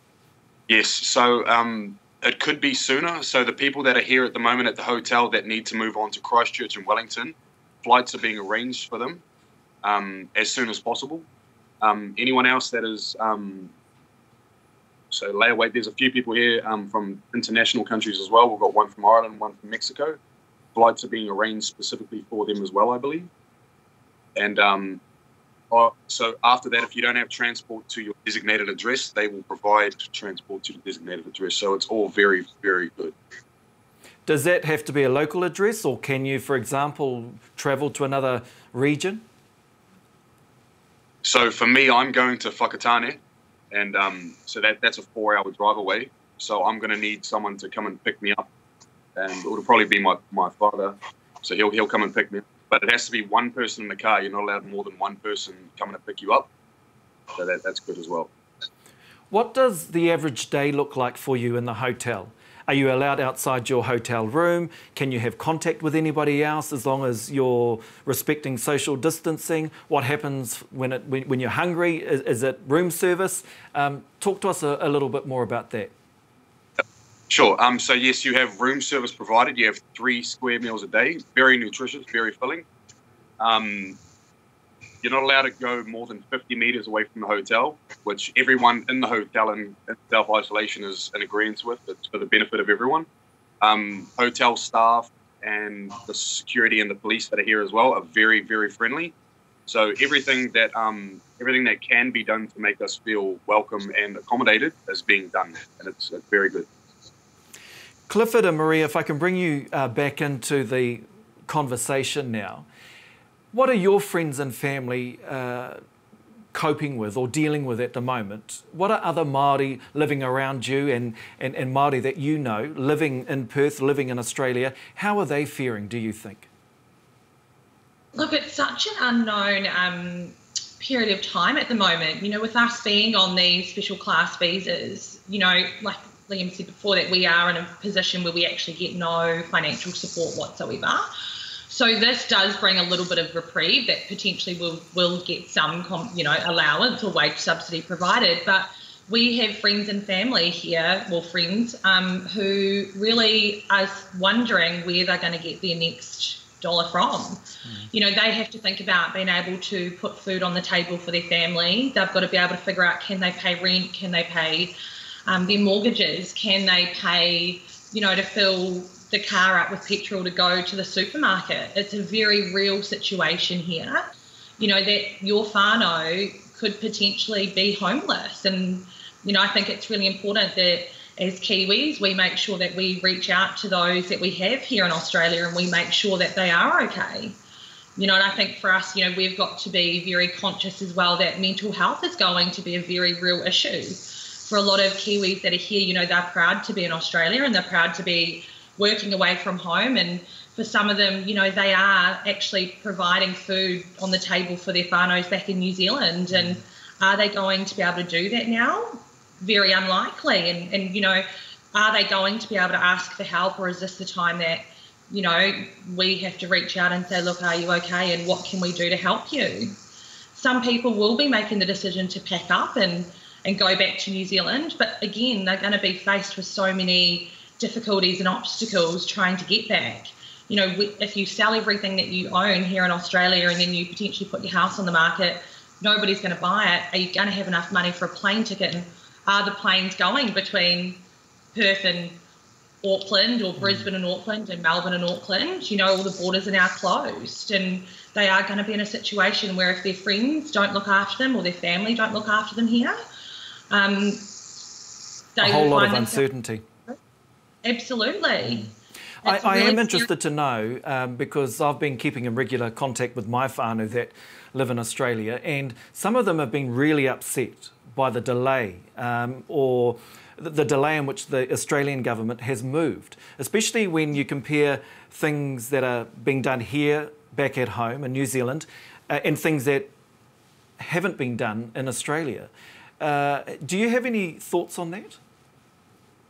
Yes. So um, it could be sooner. So the people that are here at the moment at the hotel that need to move on to Christchurch and Wellington, flights are being arranged for them um, as soon as possible. Um, anyone else that is um, so layaway, there's a few people here um, from international countries as well. We've got one from Ireland, one from Mexico. Flights are being arranged specifically for them as well, I believe. And um, Uh, so after that, if you don't have transport to your designated address, they will provide transport to the designated address. So it's all very, very good. Does that have to be a local address, or can you, for example, travel to another region? So for me, I'm going to Whakatane, and um, so that, that's a four-hour drive away. So I'm going to need someone to come and pick me up, and it'll probably be my, my father. So he'll he'll come and pick me up. But it has to be one person in the car. You're not allowed more than one person coming to pick you up. So that, that's good as well. What does the average day look like for you in the hotel? Are you allowed outside your hotel room? Can you have contact with anybody else as long as you're respecting social distancing? What happens when, it, when, when you're hungry? Is, is, it room service? Um, talk to us a, a, little bit more about that. Sure. Um, so, yes, you have room service provided. You have three square meals a day, very nutritious, very filling. Um, you're not allowed to go more than 50 meters away from the hotel, which everyone in the hotel in, self isolation is in agreement with. It's for the benefit of everyone. Um, hotel staff and the security and the police that are here as well are very, very friendly. So everything that um, everything that can be done to make us feel welcome and accommodated is being done, and it's, it's very good. Clifford and Maria, if I can bring you uh, back into the conversation now. What are your friends and family uh, coping with or dealing with at the moment? What are other Māori living around you and, and, and Māori that you know, living in Perth, living in Australia, how are they faring, do you think? Look, it's such an unknown um, period of time at the moment. You know, with us being on these special class visas, you know, like Liam said before, that we are in a position where we actually get no financial support whatsoever. So this does bring a little bit of reprieve that potentially will will get some you know allowance or wage subsidy provided, but we have friends and family here, well, friends, um, who really are wondering where they're going to get their next dollar from. Mm. You know, they have to think about being able to put food on the table for their family. They've got to be able to figure out can they pay rent, can they pay um, their mortgages, can they pay, you know, to fill the car up with petrol to go to the supermarket. It's a very real situation here. You know, that your whānau could potentially be homeless. And, you know, I think it's really important that as Kiwis, we make sure that we reach out to those that we have here in Australia and we make sure that they are okay. You know, and I think for us, you know, we've got to be very conscious as well that mental health is going to be a very real issue. For a lot of Kiwis that are here, you know, they're proud to be in Australia and they're proud to be working away from home and for some of them, you know, they are actually providing food on the table for their whānaus back in New Zealand. And are they going to be able to do that now? Very unlikely. And, and you know, are they going to be able to ask for help or is this the time that, you know, we have to reach out and say, look, are you okay? And what can we do to help you? Some people will be making the decision to pack up and, and go back to New Zealand. But again, they're going to be faced with so many difficulties and obstacles trying to get back. You know, if you sell everything that you own here in Australia and then you potentially put your house on the market, nobody's going to buy it. Are you going to have enough money for a plane ticket? And are the planes going between Perth and Auckland or Brisbane and Auckland and Melbourne and Auckland? You know, all the borders are now closed and they are going to be in a situation where if their friends don't look after them or their family don't look after them here, um, they a whole lot of uncertainty. Absolutely. Mm. I, I am interested to know um, because I've been keeping in regular contact with my whānau that live in Australia, and some of them have been really upset by the delay um, or the delay in which the Australian government has moved, especially when you compare things that are being done here back at home in New Zealand uh, and things that haven't been done in Australia. Uh, do you have any thoughts on that?